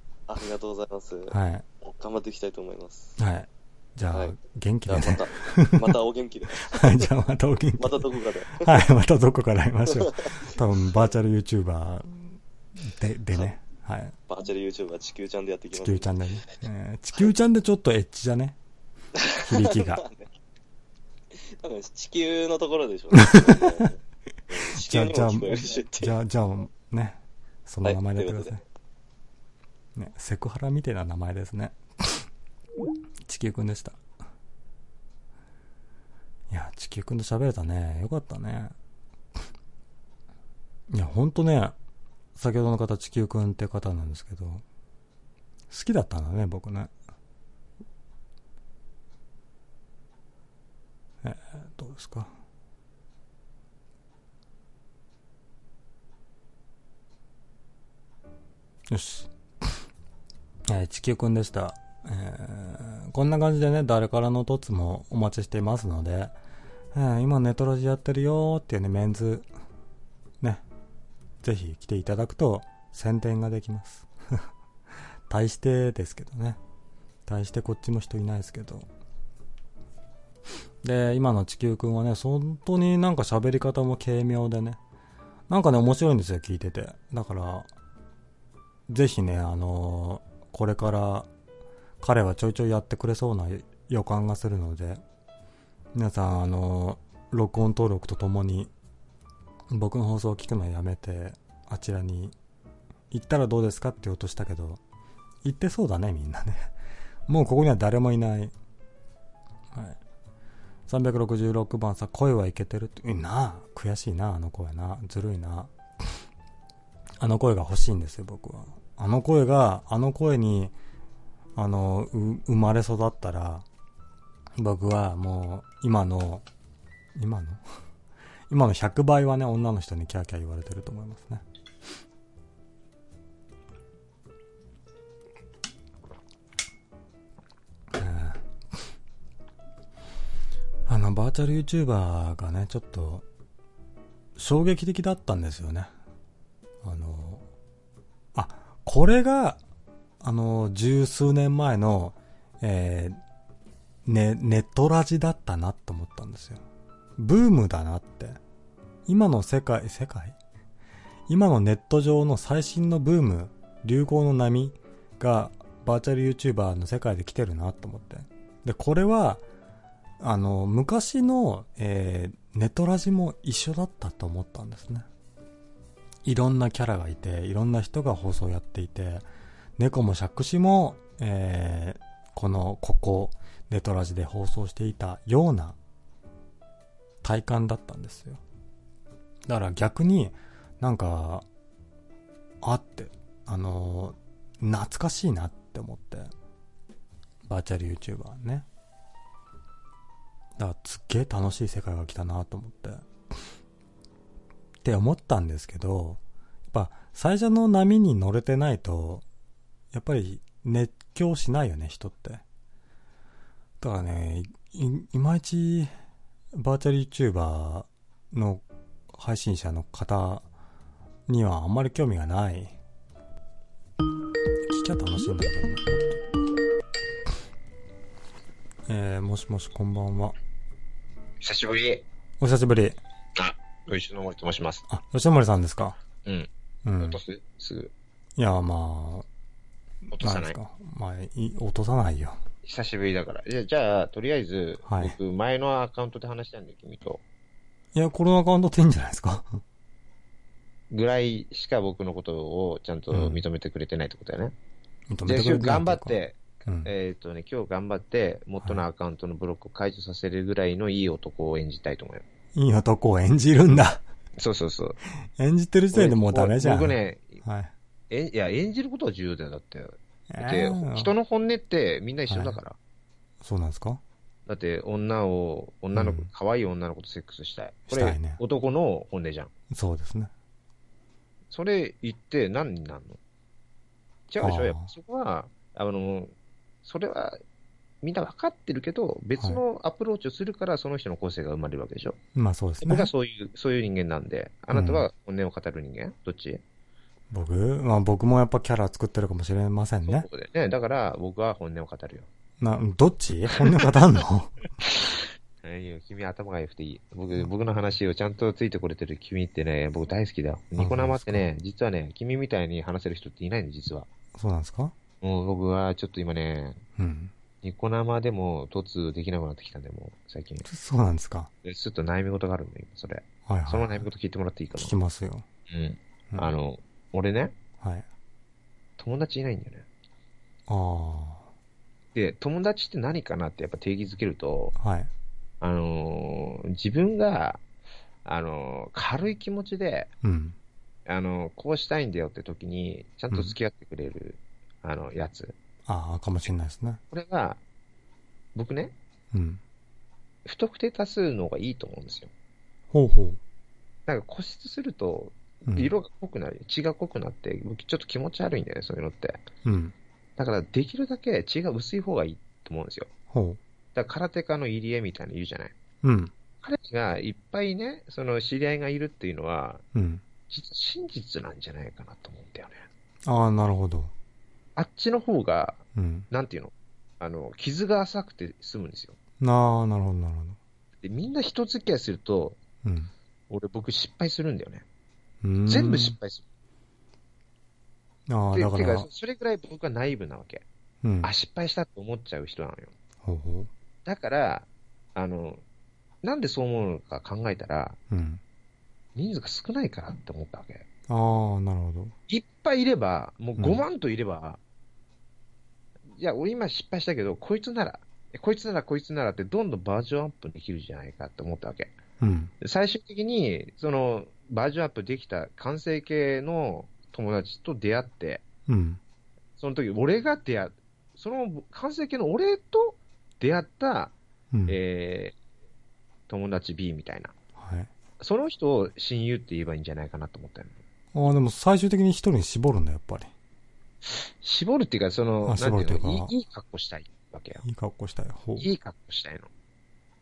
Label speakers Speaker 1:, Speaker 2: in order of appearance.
Speaker 1: ありがとうございます。
Speaker 2: は
Speaker 1: 頑張っていきたいと思います。
Speaker 2: い。はい。じゃあ、
Speaker 1: はい
Speaker 2: 元気
Speaker 1: じゃ
Speaker 2: で
Speaker 1: あ
Speaker 2: ね。
Speaker 1: また、またお元気で。
Speaker 2: はい。じゃあ、またお元気
Speaker 1: またどこかで。
Speaker 2: はい、またどこから会いましょう。多分、バーチャル YouTuber で、でね。はい。
Speaker 1: バーチャル YouTuber 地球ちゃんでやっていき
Speaker 2: 地
Speaker 1: ます。
Speaker 2: 球ちゃんでね。 えー地球ちゃんでちょっとエッチじゃね響きが。
Speaker 1: 多分地球のところでしょうね。うん地
Speaker 2: じ
Speaker 1: 球
Speaker 2: ゃあ、じ
Speaker 1: にも
Speaker 2: ゃあ、
Speaker 1: 聞こえるしってい
Speaker 2: じ
Speaker 1: う。
Speaker 2: ゃあ、じゃあ、ね。その名前でやってください。
Speaker 1: は
Speaker 2: ね、セクハラみたいな名前ですね。 地球くんでした。いや、地球くんと喋れたね。よかったね。いや、ほんとね、先ほどの方、地球くんって方なんですけど、好きだったんだね、僕ね。えー、どうですか。よし。えー地球くんでした。えーこんな感じでね、誰からの凸もお待ちしていますので、えー今ネトラジやってるよーっていうね、メンズ、ね、ぜひ来ていただくと宣伝ができます。 対してですけどね。対してこっちも人いないですけど。で、今の地球くんはね、本当になんか喋り方も軽妙でね、なんかね、面白いんですよ、聞いてて。だから、ぜひね、あのーこれから彼はちょいちょいやってくれそうな予感がするので、皆さん、あのー録音登録とともに、僕の放送を聞くのはやめて、あちらに行ったらどうですかって言おうとしたけど、行ってそうだね、みんなね。 もうここには誰もいない。はい。366番さ、声はいけてるって、うんなあ、悔しいな、あの声な、ずるいな。あの声が欲しいんですよ、僕は。あの声が、あの声に、あの、う生まれ育ったら、僕はもう、今の、今の 今の100倍はね、女の人にキャーキャー言われてると思いますね。えーあの、バーチャル YouTuber がね、ちょっと、衝撃的だったんですよね。あの、あ、これが、あの、十数年前の、えーね、ネットラジだったなと思ったんですよ。ブームだなって。今の世界、世界今のネット上の最新のブーム、流行の波が、バーチャル YouTuber の世界で来てるなと思って。で、これは、あの、昔の、えーネットラジも一緒だったと思ったんですね。いろんなキャラがいて、いろんな人が放送やっていて、猫もシャックシも、えーこの、ここ、ネトラジで放送していたような体感だったんですよ。だから逆に、なんか、あって、あのー懐かしいなって思って。バーチャル YouTuber ね。だからすっげえ楽しい世界が来たなと思って。って思ったんですけど、やっぱ最初の波に乗れてないと、やっぱり熱狂しないよね、人って。だからね、い、いまいち、バーチャル YouTuber の配信者の方にはあんまり興味がない。聞きゃ楽しいんだけどね。えー、もしもしこんばんは。
Speaker 3: 久しぶり。
Speaker 2: お久しぶり。
Speaker 3: 吉野森と申します。
Speaker 2: あ、吉森さんですか
Speaker 3: うん。
Speaker 2: うん
Speaker 3: 落と。すすぐ。
Speaker 2: いや、まあ、
Speaker 3: 落とさない
Speaker 2: ん。ですか。まあ、い落とさないよ。
Speaker 3: 久しぶりだから。じゃあ、じゃあとりあえず、
Speaker 2: はい
Speaker 3: 僕、前のアカウントで話したんで、君と。
Speaker 2: いや、このアカウントっていいんじゃないですか。
Speaker 3: ぐらいしか僕のことをちゃんと
Speaker 2: うん
Speaker 3: 認めてくれてないってことだよね。
Speaker 2: 認
Speaker 3: じ
Speaker 2: め
Speaker 3: ゃあ、
Speaker 2: てくれ
Speaker 3: 週
Speaker 2: てない
Speaker 3: 頑
Speaker 2: てい
Speaker 3: 張
Speaker 2: う
Speaker 3: っ
Speaker 2: か。
Speaker 3: て、
Speaker 2: うん。
Speaker 3: えーっ、とね、今日頑張って、元のアカウントのブロックを解除させるぐらいのいい男を演じたいと思うよ。
Speaker 2: いい男を演じるんだ。
Speaker 3: そうそうそう。
Speaker 2: 演じてる時点でもうダメじゃん。
Speaker 3: 僕。ね、
Speaker 2: はい。
Speaker 3: えいや、演じることは重要だよ、だって。だっ
Speaker 2: え
Speaker 3: て
Speaker 2: ー、
Speaker 3: 人の本音ってみんな一緒だから。
Speaker 2: そうなんですか
Speaker 3: だって、女を、女の子
Speaker 2: うん、
Speaker 3: 可愛い女の子とセックスしたい。こ
Speaker 2: した
Speaker 3: れ
Speaker 2: いね、
Speaker 3: 男の本音じゃん。
Speaker 2: そうですね。
Speaker 3: それ言って何になるの違うでし
Speaker 2: あ
Speaker 3: ょ
Speaker 2: ー
Speaker 3: やっぱそこは、あの、それは、みんな分かってるけど、別のアプローチをするから、その人の個性が生まれるわけでしょ、
Speaker 2: まあそうですね
Speaker 3: 僕は。そういう、そういう人間なんで、あなたは本音を語る人間どっち
Speaker 2: 僕、まあ僕もやっぱキャラ作ってるかもしれません
Speaker 3: そういう
Speaker 2: ね
Speaker 3: こ。とでね。だから、僕は本音を語るよ。
Speaker 2: な、どっち本音語んの
Speaker 3: えいよ君頭が良くていい。僕、僕の話をちゃんとついてこれてる君ってね、僕大好きだよ。ニコ生ってね、実はね、君みたいに話せる人っていないんで、実は。
Speaker 2: そうなんですか
Speaker 3: もう僕はちょっと今ね、
Speaker 2: うん。
Speaker 3: ニコ生でも、突できなくなってきたんで、もう、最近。
Speaker 2: そうなんですか。
Speaker 3: でちょっと悩み事があるんで、今、それ。
Speaker 2: はい
Speaker 3: その
Speaker 2: はい。
Speaker 3: 悩み事聞いてもらっていいか
Speaker 2: 聞きますよ。
Speaker 3: なうん。
Speaker 2: うん
Speaker 3: あ、の、俺ね、
Speaker 2: はい。
Speaker 3: 友達いないんだよね。
Speaker 2: ああ
Speaker 3: で、友達って何かなってやっぱ定義づけると、
Speaker 2: ー、はい。
Speaker 3: あのー自分が、あのー軽い気持ちで、
Speaker 2: うん。
Speaker 3: あのーこうしたいんだよって時に、ちゃんと付き合ってくれる、あの、やつ。
Speaker 2: ああ、かもしれないですね。
Speaker 3: これが、僕ね、
Speaker 2: うん。
Speaker 3: 不特定多数の方がいいと思うんですよ。
Speaker 2: ほうほう。
Speaker 3: なんか固執すると、
Speaker 2: うん、
Speaker 3: 色が濃くなり、血が濃くなって、僕ちょっと気持ち悪いんだよね、そういうのって。
Speaker 2: うん。
Speaker 3: だから、できるだけ血が薄い方がいいと思うんですよ。
Speaker 2: ほ
Speaker 3: だから、空手家の入江みたいに言うじゃない。
Speaker 2: う。うん。
Speaker 3: 彼がいっぱいね、その知り合いがいるっていうのは、
Speaker 2: うん。
Speaker 3: 実は真実なんじゃないかなと思うんだよね。
Speaker 2: ああ、なるほど。
Speaker 3: あっちの方が、
Speaker 2: うん。
Speaker 3: なんていうのあの、傷が浅くて済むんですよ。
Speaker 2: なあ、なるほど、なるほ
Speaker 3: で、みんな人付き合いすると、
Speaker 2: ど。うん
Speaker 3: 俺僕失敗するんだよね。
Speaker 2: うーん。
Speaker 3: 全部失敗する。
Speaker 2: ああ、
Speaker 3: で
Speaker 2: だか
Speaker 3: て
Speaker 2: ら
Speaker 3: か、、それぐらい僕はナイーブなわけ。
Speaker 2: うん。
Speaker 3: あ、失敗したと思っちゃう人なのよ。
Speaker 2: ほうほ
Speaker 3: だから、あの、なんでそう思うのか考えたら、
Speaker 2: う。うん。
Speaker 3: 人数が少ないからって思ったわけ。
Speaker 2: ああ、なるほど。
Speaker 3: いっぱいいれば、もう
Speaker 2: うん
Speaker 3: 5万といれば、いや、俺今失敗したけど、こいつなら、こいつならこいつならってどんどんバージョンアップできるじゃないかって思ったわけ。
Speaker 2: うん。
Speaker 3: 最終的に、その、バージョンアップできた完成形の友達と出会って、
Speaker 2: うん。
Speaker 3: その時俺が出会、その完成形の俺と出会った、
Speaker 2: うん。
Speaker 3: えー、友達 B みたいな。
Speaker 2: はい。
Speaker 3: その人を親友って言えばいいんじゃないかなと思ったよね。
Speaker 2: ああ、でも最終的に一人に絞るんだ、やっぱり。
Speaker 3: 絞るっていうか、その、
Speaker 2: あ
Speaker 3: なんてい
Speaker 2: 絞るといううか
Speaker 3: の、いいいい格好したいわけよ。
Speaker 2: いい格好したい。ほう。
Speaker 3: いい格好したいの。